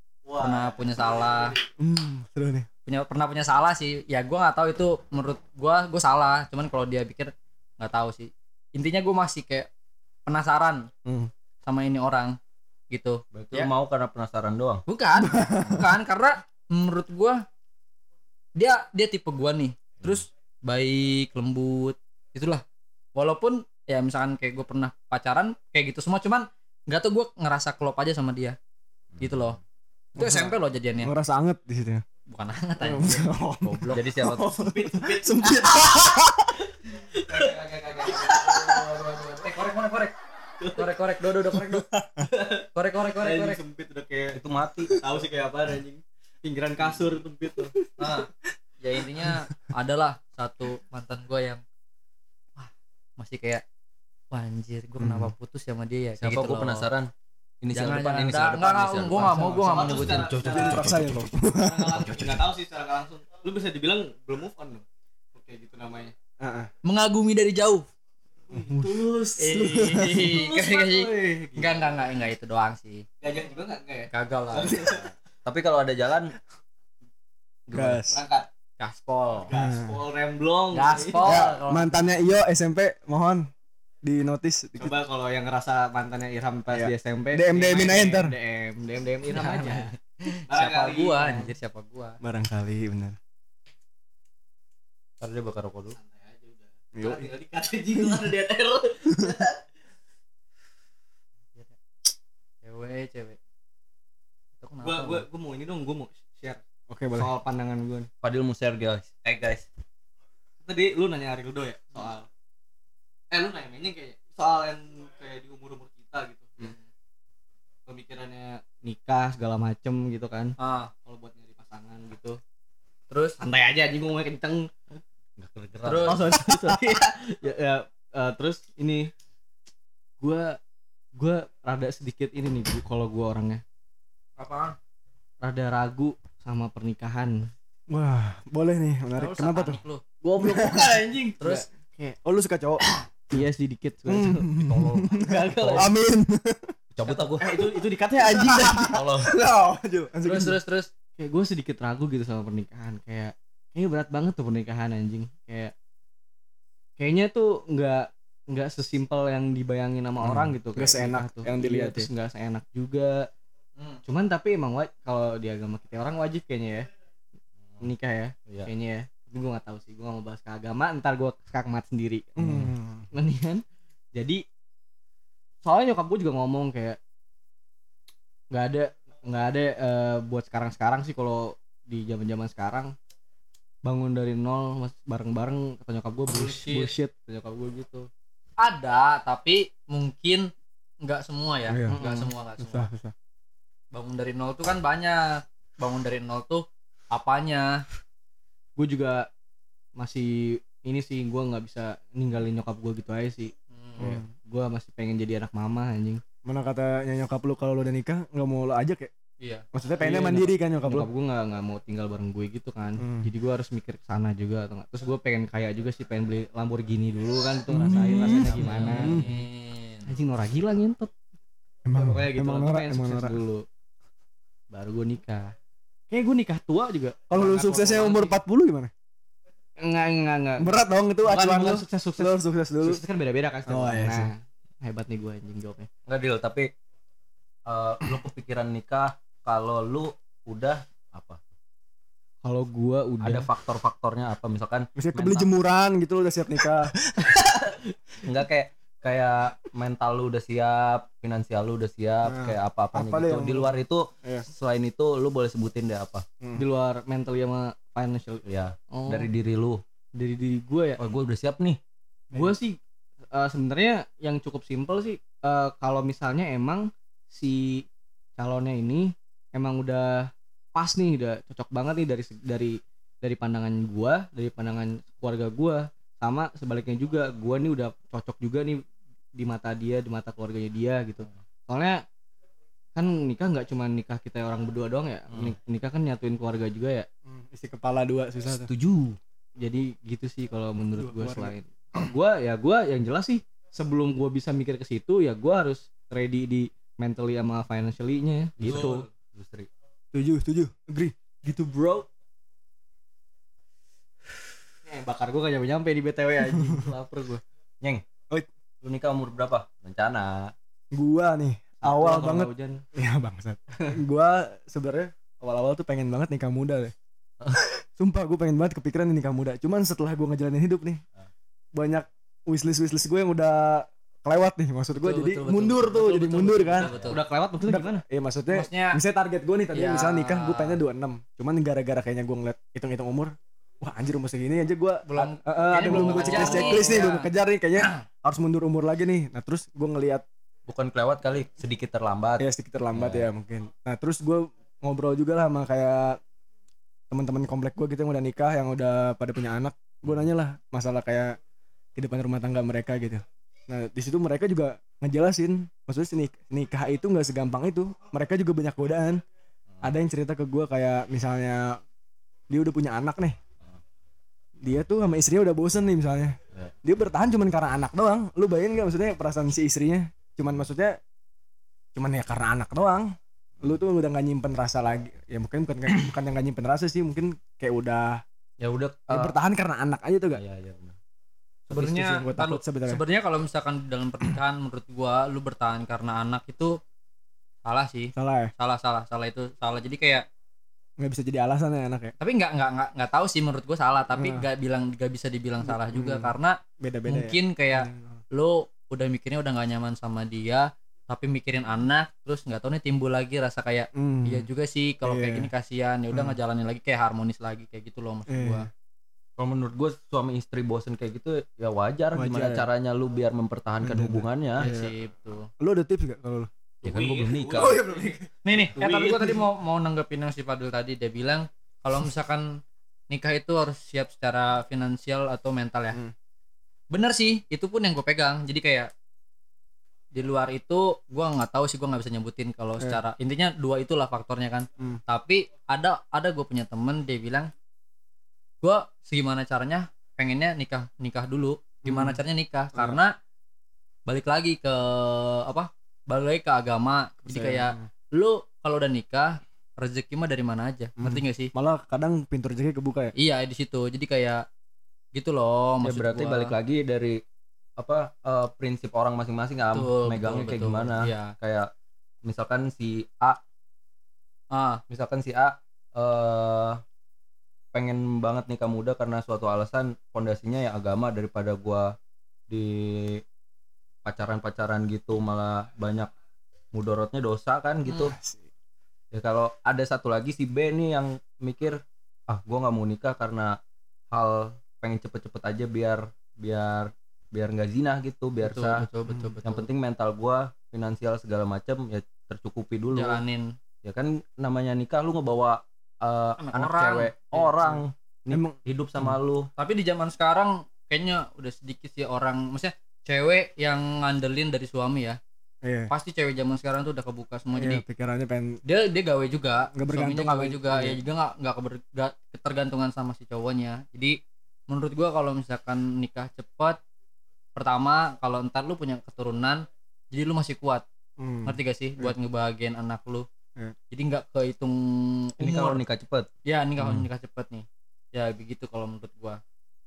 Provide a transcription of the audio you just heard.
Wah. pernah punya salah Hmm, seru nih. punya pernah punya salah sih ya gue nggak tahu itu menurut gue gue salah cuman kalau dia pikir nggak tahu sih intinya gue masih kayak penasaran Hmm. sama ini orang gitu Berarti Ya. lu mau karena penasaran doang. bukan bukan karena menurut gue dia dia tipe gue nih terus baik lembut itulah walaupun ya misalkan kayak gue pernah pacaran kayak gitu semua cuman nggak tau gue ngerasa klop aja sama dia gitu loh itu Wah. SMP loh jadiannya Ngerasa anget di situ. ya. bukan hangat aja Oh, goblok Jadi siapa tuh? Sempit. Eh, korek korek korek korek korek do do do korek do korek korek korek Anjing korek sempit udah kayak Itu mati. tahu sih kayak apa anjing pinggiran kasur sempit tuh Nah, ya intinya adalah satu mantan gue yang wah, masih kayak wah anjir gue kenapa putus sama dia ya Kayak Hmm. Siapa gitu gua loh. penasaran. Ini jangan depan, jangan ini enggak depan, enggak enggak gue nggak mau Oh, gue nggak mau Soalnya nyebutin secara- secara- Jangan dipaksain loh. secara nggak langsung- nggak tahu sih secara nggak langsung lu bisa dibilang belum move on dong kayak gitu namanya mengagumi dari jauh tulus enggak Iya. Gak enggak enggak enggak itu doang sih Gajah juga nggak enggak ya gagal lah Tapi kalau ada jalan Gas. Hmm. berangkat gaspol gaspol remblong Iya. gaspol Ya, kalau- mantannya Iyo SMP mohon di notis dikit. coba kalau yang ngerasa mantannya Irham pas Iya. di SMP DM, DM, DM-in aja ntar. DM DM DM Irham Jangan. aja siapa Barangkali. ya. gua anjir siapa gua Barangkali benar. Ntar dia bakar rokok dulu. Santai aja udah. Yuk. Tinggal dikat aja, nggak ada DTR. cewek cewek itu kenapa gua gua lu? gua mau ini dong gua mau share Oke, boleh. soal pandangan gua nih Fadil mau share guys. Eh guys. tadi lu nanya Arildo ya soal eh lu nanya Menying kayaknya soal yang kayak di umur umur kita gitu pemikirannya nikah segala macem gitu kan ah kalau buat nyari pasangan gitu terus santai aja anjing gua ngomongnya kenceng Enggak kedengeran. terus oh sorry sorry ya, ya, eh, terus ini gua gua rada sedikit ini nih Bu, kalau gua orangnya apaan rada ragu sama pernikahan Wah, boleh nih, Lu menarik. Kenapa tuh? satanik lu. goblok bukan anjing terus Oh, lu suka cowok? iya sedikit Hmm. Tolong. gagal Amin. Cabut aku. eh, itu itu dikatnya anjing Tolong. Loh, aduh, langsung terus terus terus kayak gue sedikit ragu gitu sama pernikahan kayak kayaknya berat banget tuh pernikahan anjing kayak kayaknya tuh nggak nggak sesimpel yang dibayangin Hmm, sama orang gitu nggak kayak seenak nikah yang Iya, dilihat ya. terus nggak seenak juga Hmm. cuman tapi emang wa- kalau di agama kita orang wajib kayaknya ya nikah ya Iya. kayaknya ya tapi gue nggak tahu sih gue nggak mau bahas ke agama ntar gue skakmat sendiri Hmm. mendingan jadi soalnya nyokap gue juga ngomong kayak nggak ada nggak ada eh, buat sekarang sekarang sih kalau di zaman zaman sekarang bangun dari nol bareng bareng kata nyokap gue bullshit, Bullshit. bullshit kata nyokap gue gitu ada tapi mungkin nggak semua ya Iya. nggak Mm-mm. semua nggak semua Susah, susah. bangun dari nol tuh kan banyak bangun dari nol tuh apanya gue juga masih ini sih gue nggak bisa ninggalin nyokap gue gitu aja sih Hmm. Iya. Kayak gue masih pengen jadi anak mama anjing Mana kata nyokap lu kalau lu udah nikah nggak mau lu ajak ya? iya Maksudnya Iya, pengennya nyokap- mandiri kan nyokap lu? nyokap gue nggak nggak mau tinggal bareng gue gitu kan Hmm. jadi gue harus mikir ke sana juga atau nggak. terus gue pengen kaya juga Hmm. sih pengen beli Lamborghini dulu kan tuh ngerasain rasanya gimana Amin. anjing Nora gila ngentot emang Pokoknya gitu emang lah, norak pokoknya emang sukses norak dulu baru gue nikah kayak gue nikah tua juga kalau lu Sangat suksesnya umur normal sih. 40 gimana enggak enggak enggak berat dong itu bukan, acuan bukan lu sukses sukses lu harus sukses dulu sukses kan beda beda kan setiap Oh, orang. iya sih. nah hebat nih gue anjing jawabnya Enggak deal, tapi eh, lu kepikiran nikah kalau lu udah apa? kalau gue udah Ada faktor-faktornya apa misalkan misalnya kebeli mental. jemuran gitu lu udah siap nikah enggak kayak kayak mental lu udah siap, finansial lu udah siap, Nah, kayak apa-apanya apa deh gitu. yang- Di luar itu Iya. selain itu lu boleh sebutin deh apa? di luar mental sama financial Ya, oh, dari dari diri lu. dari diri gue ya Oh, gue udah siap nih. gue sih eh, sebenarnya yang cukup simpel sih eh, kalau misalnya emang si calonnya ini emang udah pas nih udah cocok banget nih dari se- dari dari pandangan gue dari pandangan keluarga gue sama sebaliknya juga gue nih udah cocok juga nih di mata dia di mata keluarganya dia gitu soalnya kan nikah nggak cuma nikah kita orang berdua doang ya Hmm. nikah kan nyatuin keluarga juga ya Hmm, isi kepala dua susah tuh Setuju. jadi gitu sih kalau menurut Dua gue keluarga. selain gue ya gue yang jelas sih sebelum gue bisa mikir ke situ ya gue harus ready di mentally sama financially-nya gitu Justru. tujuh tujuh agree gitu bro eh, bakar gue gak nyampe nyampe di btw aja lapar gue Lu nikah umur berapa? Rencana. gua nih awal banget hujan. ya bangsat gua sebenarnya awal-awal tuh pengen banget nikah muda deh sumpah gue pengen banget kepikiran nih nikah muda cuman setelah gua ngejalanin hidup nih banyak wishlist wishlist gue yang udah kelewat nih maksud gue Betul, jadi betul, betul. mundur Betul, tuh betul, jadi betul, mundur betul, kan betul, betul. udah kelewat maksudnya Udah- gimana Iya maksudnya maksudnya misalnya target gue nih tadi Ya. misalnya nikah gue pengennya 26 cuman gara-gara kayaknya gue ngeliat hitung-hitung umur wah anjir umur segini aja gue Belum- Eh, eh, ada kayaknya belum belum gue kejar checklist nih, checklist nih ya. belum kejar nih kayaknya harus mundur umur lagi nih nah terus gue ngeliat Bukan kelewat kali, sedikit terlambat. ya sedikit terlambat ya mungkin nah terus gue ngobrol juga lah sama kayak teman-teman komplek gue gitu yang udah nikah yang udah pada punya anak gue nanya lah masalah kayak kehidupan rumah tangga mereka gitu nah di situ mereka juga ngejelasin maksudnya si nik- nikah itu nggak segampang itu mereka juga banyak godaan ada yang cerita ke gue kayak misalnya dia udah punya anak nih dia tuh sama istrinya udah bosen nih misalnya Ya. dia bertahan cuman karena anak doang lu bayangin gak maksudnya perasaan si istrinya cuman maksudnya cuman ya karena anak doang lu tuh udah gak nyimpen rasa lagi ya mungkin bukan bukan yang gak nyimpen rasa sih mungkin kayak udah Ya udah. ya eh, bertahan karena anak aja tuh gak ya, ya, benar. sebenarnya Itu sih yang gue ntar takut lu- sebenarnya sebenarnya kalau misalkan dalam pernikahan menurut gua lu bertahan karena anak itu salah sih salah ya salah salah salah itu salah jadi kayak nggak bisa jadi alasan ya anak ya tapi nggak nggak nggak nggak tahu sih menurut gua salah tapi Hmm. nggak bilang nggak bisa dibilang salah juga Hmm. karena beda beda mungkin ya. kayak lo udah mikirnya udah nggak nyaman sama dia tapi mikirin anak terus nggak tahu nih timbul lagi rasa kayak Hmm. iya juga sih kalau kayak Iya. gini kasihan ya udah Hmm. ngejalanin lagi kayak harmonis lagi kayak gitu loh maksud Iya. gua Kalau menurut gue suami istri bosen kayak gitu ya wajar, Wajar, gimana ya. caranya caranya lu biar mempertahankan Bener. Iya hubungannya. Iya. sih betul lu ada tips gak kalau lu Ya kan gue Iya. belum nikah. Oh, nih nih eh, tapi gua tadi mau mau nanggepin yang si Padul tadi dia bilang kalau misalkan nikah itu harus siap secara finansial atau mental ya Hmm. bener sih itu pun yang gue pegang jadi kayak di luar itu gua nggak tahu sih gua nggak bisa nyebutin kalau Eh. secara intinya dua itulah faktornya kan Hmm. tapi ada ada gue punya temen dia bilang gua segimana caranya pengennya nikah nikah dulu gimana Hmm. caranya nikah Hmm. karena balik lagi ke apa balik lagi ke agama jadi Saya- kayak lu kalau udah nikah rezeki mah dari mana aja Hmm. ngerti gak sih malah kadang pintu rezeki kebuka ya iya di situ jadi kayak gitu loh Ya maksud berarti gua. balik lagi dari apa eh, prinsip orang masing-masing am Betul, megangnya betul, kayak betul. gimana. iya Kayak misalkan si A, ah misalkan si A eh pengen banget nikah muda karena suatu alasan fondasinya ya agama daripada gua di pacaran-pacaran gitu malah banyak mudorotnya dosa kan gitu. ya kalau ada satu lagi si B nih yang mikir ah gua nggak mau nikah karena hal pengen cepet-cepet aja biar biar biar nggak zina gitu biar betul, sah betul betul betul yang penting mental gua finansial segala macam ya tercukupi dulu jalanin ya kan namanya nikah lu ngebawa eh, Anak anak, orang. cewek Iya, orang Nih, emang hidup sama lu tapi di zaman sekarang kayaknya udah sedikit sih orang maksudnya cewek yang ngandelin dari suami ya iya pasti cewek zaman sekarang tuh udah kebuka semua jadi Iya, pikirannya pengen dia dia gawe juga suaminya Nggak bergantung gawe sama- juga iya. ya juga nggak nggak keber- nggak ketergantungan sama si cowoknya jadi menurut gua kalau misalkan nikah cepat pertama kalau ntar lu punya keturunan jadi lu masih kuat Hmm. ngerti gak sih buat ngebahagiain anak lu Hmm. jadi nggak kehitung ini umur. kalau nikah cepet ya ini kalau Hmm. nikah cepet nih ya begitu kalau menurut gua